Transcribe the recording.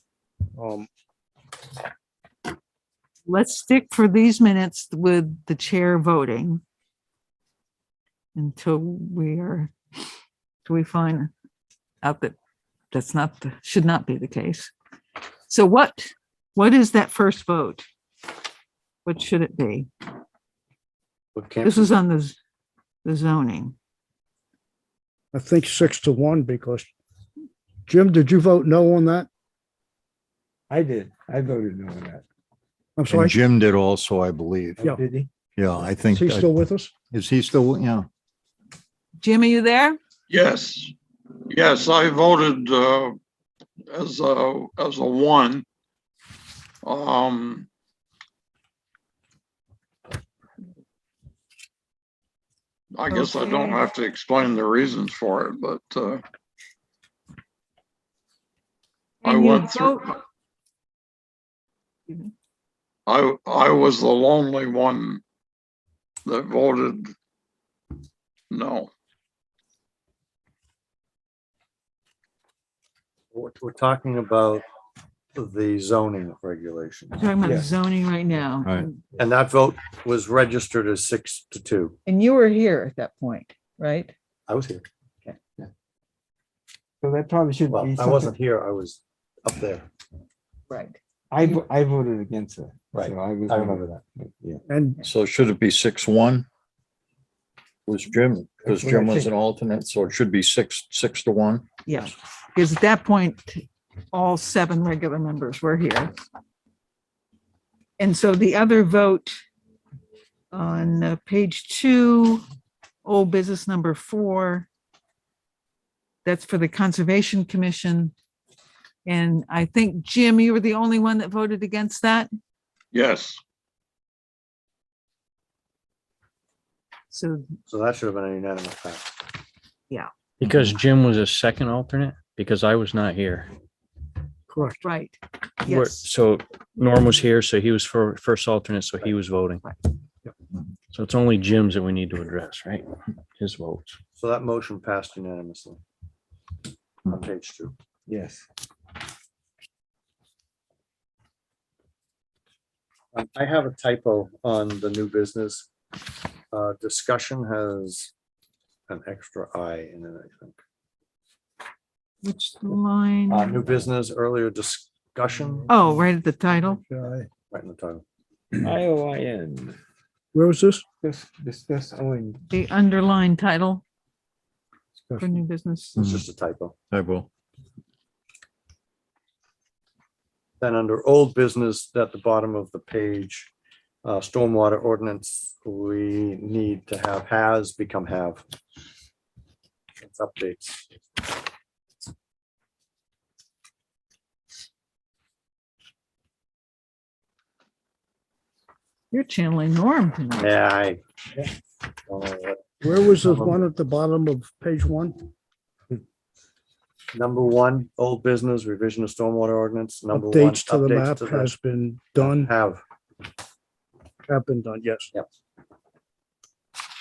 um, let's stick for these minutes with the chair voting. Until we are, till we find out that that's not, the should not be the case. So what, what is that first vote? What should it be? What can't, This is on the, z- the zoning. I think six to one because Jim, did you vote no on that? I did. I voted no on that. Oh, I'm sorry. And Jim did also, I believe. Yeah. Did he? Yeah, I Is think, he still with us? is he still, yeah. Jim, are you there? Yes, yes, I voted uh, as a, as a one. Um, I guess I don't Okay. have to explain the reasons for it, but uh, I And you went through. vote- I, I was the lonely one that voted no. we're we're talking about the zoning regulations. Talking about Yeah. zoning right now. Right. And that vote was registered as six to two. And you were here at that point, right? I was here. So that probably should Well, be. I wasn't here. I was up there. Right. I, vo- I voted against it. Right. So I was. I remember that. Yeah. And So should it be six, one? Was Jim, because Jim was an alternate, so it should be six, six to one. Yeah, because at that point, all seven regular members were here. And so the other vote on uh, page two, old business number four, that's for the Conservation Commission. And I think, Jim, you were the only one that voted against that. Yes, So So that should have been a unanimous pass. Because Jim was a second alternate, because I was not here. correct. Right. We're- Yes. So Norm was here, so he was for first alternate, so he was voting. So it's only Jim's that we need to address, right? His votes. So that motion passed unanimously. On page two. Yes. Um, I have a typo on the new business. Uh, discussion has an extra I in it, I think. Which Uh, new line? business, earlier discussion, Oh, right at the title. Okay. right in the title. I O I N. Where was this? This, this, this, oh, and the underlined title for new business. It's just a typo. I will. Then under old business, at the bottom of the page, uh, stormwater ordinance, we need to have has become have. It's updates. You're channeling Norm tonight. Yeah, I. don't know what- Where was the one at the bottom of page one? Number one, old business revision of stormwater ordinance, number one. Updates to the updates map has been done, Have. have been done, yes.